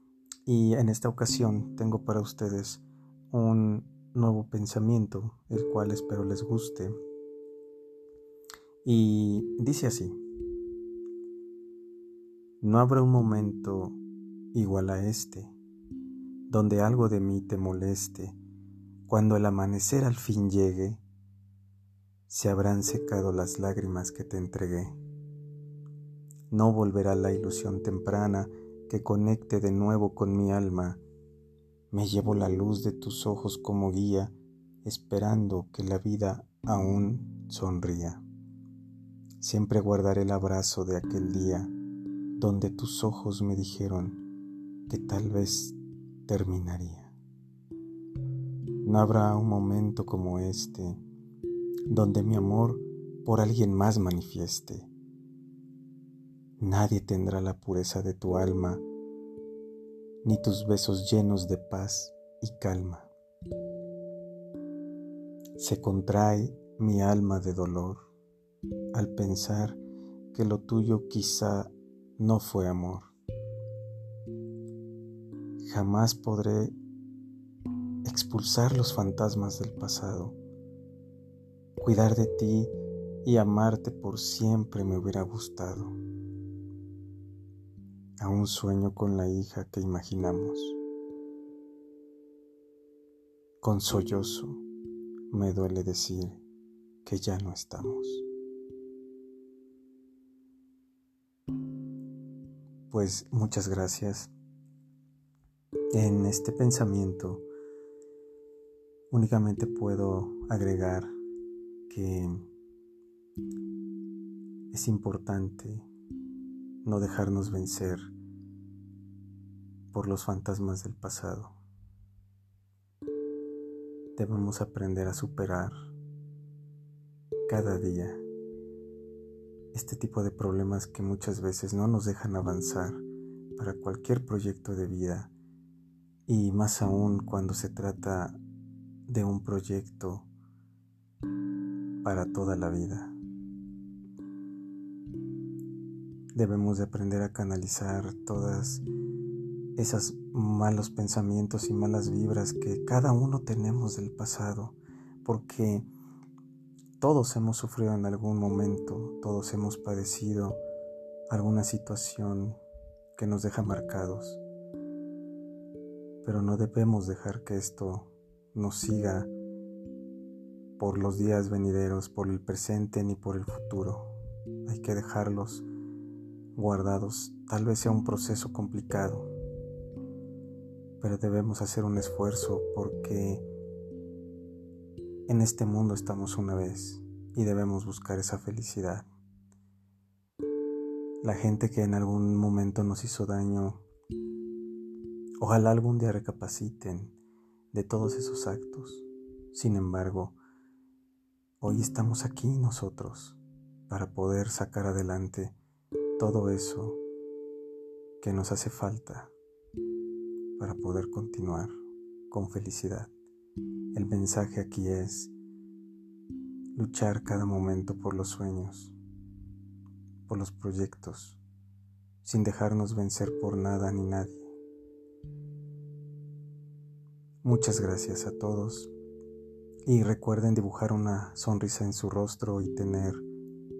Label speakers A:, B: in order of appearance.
A: y en esta ocasión tengo para ustedes un nuevo pensamiento, el cual espero les guste. Y dice así, no habrá un momento igual a este, donde algo de mí te moleste, cuando el amanecer al fin llegue, se habrán secado las lágrimas que te entregué. No volverá la ilusión temprana que conecte de nuevo con mi alma. Me llevo la luz de tus ojos como guía, esperando que la vida aún sonría. Siempre guardaré el abrazo de aquel día donde tus ojos me dijeron que tal vez terminaría. No habrá un momento como este donde mi amor por alguien más manifieste. Nadie tendrá la pureza de tu alma, ni tus besos llenos de paz y calma. Se contrae mi alma de dolor al pensar que lo tuyo quizá no fue amor. Jamás podré expulsar los fantasmas del pasado. Cuidar de ti y amarte por siempre me hubiera gustado. Aún sueño con la hija que imaginamos. Con sollozo me duele decir que ya no estamos. Pues muchas gracias. En este pensamiento únicamente puedo agregar que es importante no dejarnos vencer por los fantasmas del pasado. Debemos aprender a superar cada día este tipo de problemas que muchas veces no nos dejan avanzar para cualquier proyecto de vida y más aún cuando se trata de un proyecto para toda la vida. Debemos de aprender a canalizar todas esas malos pensamientos y malas vibras que cada uno tenemos del pasado, porque todos hemos sufrido en algún momento, todos hemos padecido alguna situación que nos deja marcados. Pero no debemos dejar que esto nos siga por los días venideros, por el presente ni por el futuro. Hay que dejarlos guardados. Tal vez sea un proceso complicado, pero debemos hacer un esfuerzo porque en este mundo estamos una vez y debemos buscar esa felicidad. La gente que en algún momento nos hizo daño, ojalá algún día recapaciten de todos esos actos. Sin embargo, hoy estamos aquí nosotros para poder sacar adelante todo eso que nos hace falta para poder continuar con felicidad. El mensaje aquí es luchar cada momento por los sueños, por los proyectos, sin dejarnos vencer por nada ni nadie. Muchas gracias a todos y recuerden dibujar una sonrisa en su rostro y tener